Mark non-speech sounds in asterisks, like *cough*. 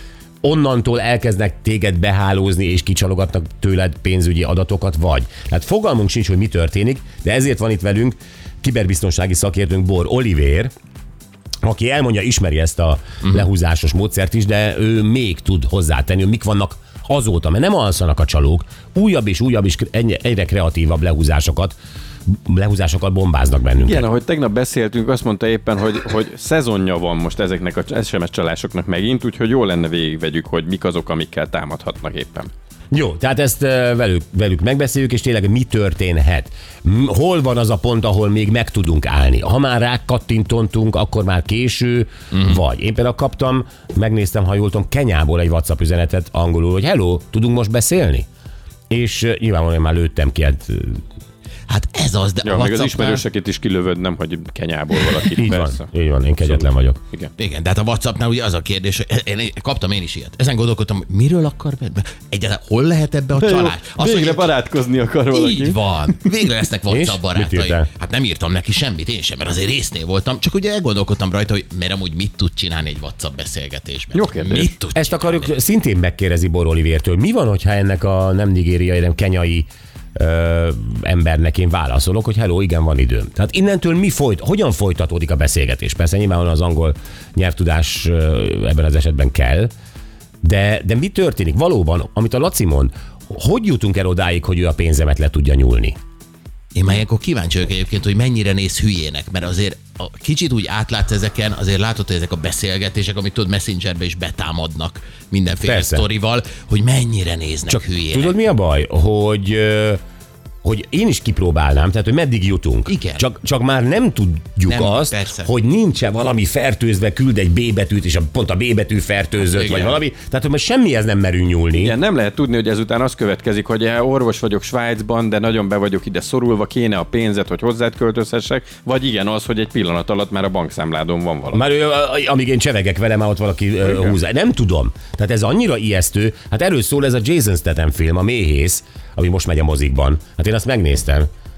onnantól elkezdnek téged behálózni, és kicsalogatnak tőled pénzügyi adatokat, vagy. Tehát fogalmunk sincs, hogy mi történik, de ezért van itt velünk kiberbiztonsági szakértőnk Bor Olivér, aki elmondja, ismeri ezt a lehúzásos módszert is, de ő még tud hozzátenni, hogy mik vannak azóta, mert nem alszanak a csalók, újabb és újabb és kre- ennyi- egyre kreatívabb lehúzásokat, lehúzásokkal bombáznak bennünket. *laughs* Igen, ahogy tegnap beszéltünk, azt mondta éppen, hogy, hogy szezonja van most ezeknek a SMS csalásoknak megint, úgyhogy jó lenne végigvegyük, hogy mik azok, amikkel támadhatnak éppen. Jó, tehát ezt ö, velük, velük megbeszéljük, és tényleg mi történhet? M- Hol van az a pont, ahol még meg tudunk állni? Ha már rá kattintottunk, akkor már késő, vagy. Én például kaptam, megnéztem, ha jól tudom, Kenyából egy WhatsApp üzenetet angolul, hogy hello, tudunk most beszélni? És ö, nyilvánvalóan már lőttem ki, hát ö, Hát ez az, de Ja, a még az WhatsAppnál- ismerőseket is kilövöd, nem, hogy kenyából valakit. Így persze. van, így van, én kegyetlen vagyok. Igen. Igen, de hát a Whatsappnál ugye az a kérdés, hogy én, én kaptam én is ilyet. Ezen gondolkodtam, hogy miről akar be? Egyáltalán hol lehet ebbe a csalás? Azt, Azt, Végre hogy- barátkozni akar valaki. Így van. Végre lesznek És? WhatsApp Mit barátaim. írtál? Hát nem írtam neki semmit, én sem, mert azért résznél voltam, csak ugye elgondolkodtam rajta, hogy mert amúgy mit tud csinálni egy WhatsApp beszélgetésben. Jó kérdés. Mit tud Ezt csinálni? akarjuk szintén megkérdezi Bor Olivértől. Mi van, hogyha ennek a nem nigériai, nem kenyai ö, embernek én válaszolok, hogy hello, igen, van időm. Tehát innentől mi folyt, hogyan folytatódik a beszélgetés? Persze nyilvánvalóan az angol nyelvtudás ö, ebben az esetben kell, de, de mi történik valóban, amit a Laci mond, hogy jutunk el odáig, hogy ő a pénzemet le tudja nyúlni? Én már ilyenkor kíváncsi vagyok egyébként, hogy mennyire néz hülyének, mert azért a, kicsit úgy átlátsz ezeken, azért látod, hogy ezek a beszélgetések, amit tudod, messengerbe is betámadnak mindenféle Persze. Persze. sztorival, hogy mennyire néznek Csak hülyének. Tudod, mi a baj? Hogy ö, hogy én is kipróbálnám, tehát hogy meddig jutunk. Igen. Csak, csak már nem tudjuk Nem, azt, persze. hogy nincs valami fertőzve, küld egy B betűt, és a, pont a B betű fertőzött, Igen. vagy valami. Tehát, hogy most semmihez nem merünk nyúlni. Igen, nem lehet tudni, hogy ezután az következik, hogy eh, orvos vagyok Svájcban, de nagyon be vagyok ide szorulva, kéne a pénzet, hogy hozzád költözhessek, vagy igen az, hogy egy pillanat alatt már a bankszámládon van valami. Már ő, a- a- amíg én csevegek vele, már ott valaki Igen. húzza. Nem tudom. Tehát ez annyira ijesztő. Hát erről szól ez a Jason Statham film, a méhész, ami most megy a mozikban. Hát én azt megnéztem.